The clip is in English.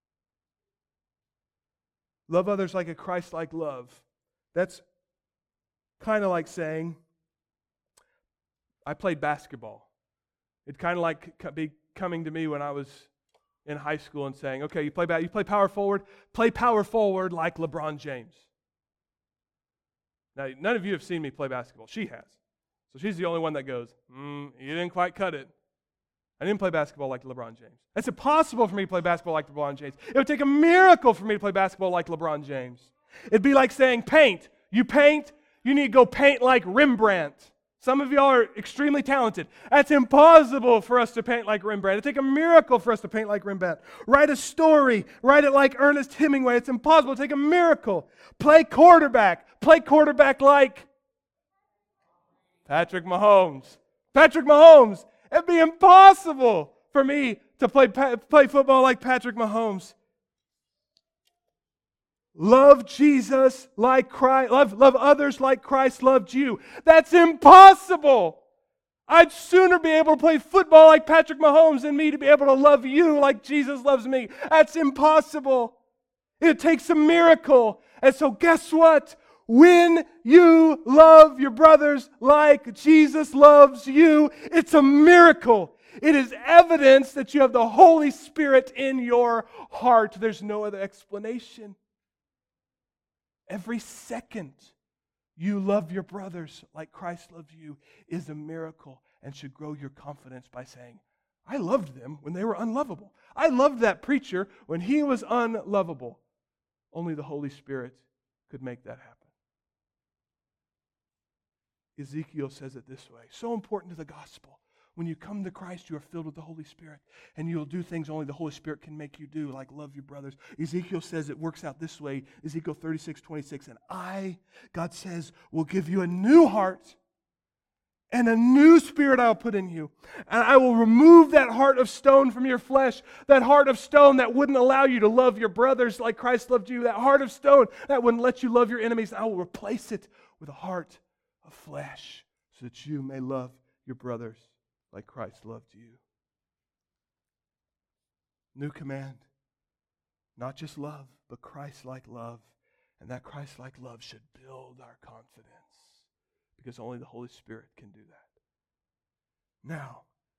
Love others like a Christ like love. That's kind of like saying, I played basketball. It kind of like be coming to me when I was in high school and saying, "Okay, you play you play power forward, play power forward like LeBron James." Now, none of you have seen me play basketball. She has, so she's the only one that goes, mm, "You didn't quite cut it." I didn't play basketball like LeBron James. It's impossible for me to play basketball like LeBron James. It would take a miracle for me to play basketball like LeBron James. It'd be like saying, paint. You paint, you need to go paint like Rembrandt. Some of y'all are extremely talented. That's impossible for us to paint like Rembrandt. It'd take a miracle for us to paint like Rembrandt. Write a story, write it like Ernest Hemingway. It's impossible. It'd take a miracle. Play quarterback, play quarterback like Patrick Mahomes. Patrick Mahomes. It'd be impossible for me to play, play football like Patrick Mahomes. Love Jesus like Christ, love, love others like Christ loved you. That's impossible. I'd sooner be able to play football like Patrick Mahomes than me to be able to love you like Jesus loves me. That's impossible. It takes a miracle. And so, guess what? When you love your brothers like Jesus loves you, it's a miracle. It is evidence that you have the Holy Spirit in your heart. There's no other explanation. Every second you love your brothers like Christ loves you is a miracle and should grow your confidence by saying, I loved them when they were unlovable. I loved that preacher when he was unlovable. Only the Holy Spirit could make that happen. Ezekiel says it this way so important to the gospel. When you come to Christ, you are filled with the Holy Spirit, and you'll do things only the Holy Spirit can make you do, like love your brothers. Ezekiel says it works out this way Ezekiel 36, 26. And I, God says, will give you a new heart and a new spirit I'll put in you. And I will remove that heart of stone from your flesh, that heart of stone that wouldn't allow you to love your brothers like Christ loved you, that heart of stone that wouldn't let you love your enemies. I will replace it with a heart of flesh so that you may love your brothers like Christ loved you. New command. Not just love, but Christ like love. And that Christ like love should build our confidence because only the Holy Spirit can do that. Now,